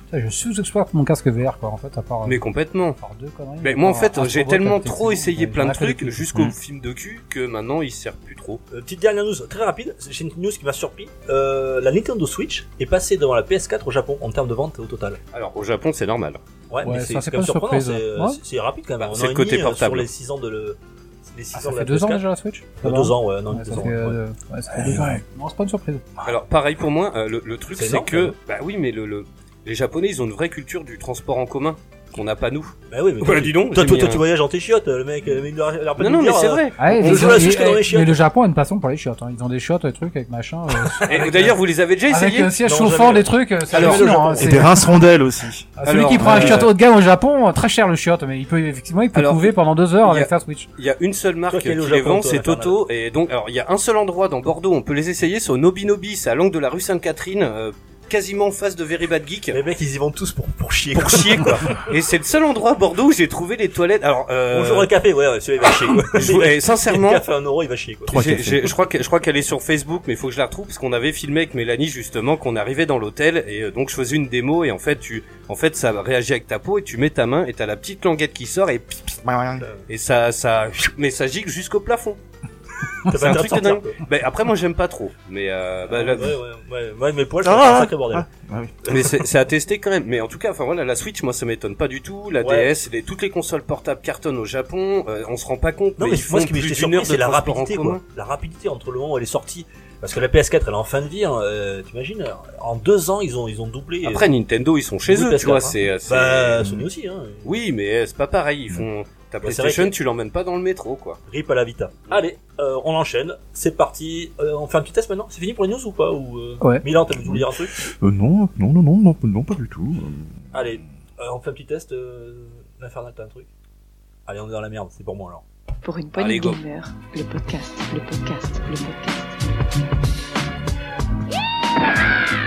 Putain, Je sous-exploite mon casque VR, quoi, en fait, à part. Mais complètement. par deux conneries. Mais moi en Par fait, un j'ai robot tellement capté, trop c'est essayé bon, plein j'en de ai fait des trucs trucs. jusqu'au Mm. film de cul que maintenant il sert plus trop. Euh, petite dernière news très rapide, c'est une news qui m'a surpris. Euh, la Nintendo Switch est passée devant la PS4 au Japon en termes de vente au total. Alors au Japon, c'est normal. Ouais, Ouais, mais ça, c'est c'est quand même pas surprenant, surprise. c'est euh, Ouais. c'est rapide quand même. Un C'est an le et côté demi, euh, Sur portable. les 6 ans de le. les six Ah, ans ça de fait la deux ans PS4. déjà la Switch Ah Euh, deux ans, ouais, non, Ouais, deux ça ans. fait, ouais. euh, ouais, ça fait deux ans. Non, c'est pas une surprise. Alors pareil pour moi, euh, le, le truc C'est Ah. c'est énorme, que hein. bah oui, mais le, le- les Japonais, ils ont une vraie culture du transport en commun qu'on n'a pas nous. Bah oui, mais Bah, toi, dis donc, Toi, j'ai toi, mis toi, un- tu voyages en tes chiottes, le mec, euh, le mec de la- la Non non, mais Pépinière, c'est euh, vrai. Ah, On ils joue ont- à la et- Switch que dans les et- chiottes. Mais le Japon a une passion pour les chiottes. hein. Ils ont des chiottes, des trucs avec machin. euh, Et d'ailleurs, vous les avez déjà avec essayés un siège Non, chauffant, jamais. des trucs. euh, C'est Jamais hallucinant, le Japon. hein, Et c'est- des rinces rondelles aussi. Ah, Celui Alors, qui prend un euh, chiotte haut de gamme au Japon, euh, très cher le chiotte, mais il peut effectivement il peut Alors, couver pendant deux heures il y a- avec sa Switch. Il y a une seule marque Toi qui qui allais au les Japon, vend, toi, c'est infernal. Toto. Et donc, alors, il y a un seul endroit dans Bordeaux, on peut les essayer, c'est au Nobinobi, c'est à l'angle de la rue Sainte-Catherine, euh, quasiment en face de Very Bad Geek. Les mecs, ils y vont tous pour, pour chier. Pour chier, quoi. Et c'est le seul endroit à Bordeaux où j'ai trouvé les toilettes. Alors, euh, Bonjour le café, ouais, ouais, celui-là, il va chier, quoi. je vous- eh, Le sincèrement, café à un euro, il va chier, quoi. Trois j'ai- cafés. j'ai- je crois que je crois qu'elle est sur Facebook, mais il faut que je la retrouve parce qu'on avait filmé avec Mélanie justement qu'on arrivait dans l'hôtel et euh, donc je faisais une démo et en fait tu, en fait ça réagit avec ta peau et tu mets ta main et t'as la petite languette qui sort et pip, pip, et ça ça mais ça gicle jusqu'au plafond. T'as pas C'est un intérêt de truc de sortir, dingue. quoi. Ben, après moi j'aime pas trop, mais euh, bah, la- Ouais, ouais, ouais, ouais, mes poils, c'est un Ah, ah, sacré bordel. Ah, oui. mais c'est c'est à tester quand même. Mais en tout cas, enfin voilà, la Switch, moi ça m'étonne pas du tout. La Ouais. DS, les, toutes les consoles portables cartonnent au Japon. euh, on se rend pas compte. Non mais, ils moi font ce qui m'a plus été d'une heure surpris c'est de la transport en rapidité commun. quoi. La rapidité entre le moment où elle est sortie. Parce que la PS4 elle est en fin de vie, hein, euh, t'imagines En deux ans ils ont, ils ont doublé. euh, Après Nintendo, ils sont chez Oui, eux, parce tu vois. qu'après- C'est euh, c'est- bah, Sony aussi, hein. oui, mais euh, c'est pas pareil. Ils font ta Bah, c'est PlayStation, vrai tu l'emmènes pas dans le métro, quoi. Rip à la Vita. Mmh. Allez, euh, on enchaîne, c'est parti. Euh, on fait un petit test maintenant C'est fini pour les news ou pas ou, euh, Ouais. Milan, t'as voulu dire un truc Euh, non, non, non, non, non, non, pas du tout. Allez, euh, on fait un petit test. Euh, L'Infernal, t'as un truc Allez, on est dans la merde, c'est pour moi alors. Pour une poignée Allez, go. gamer, le podcast, le podcast, le podcast.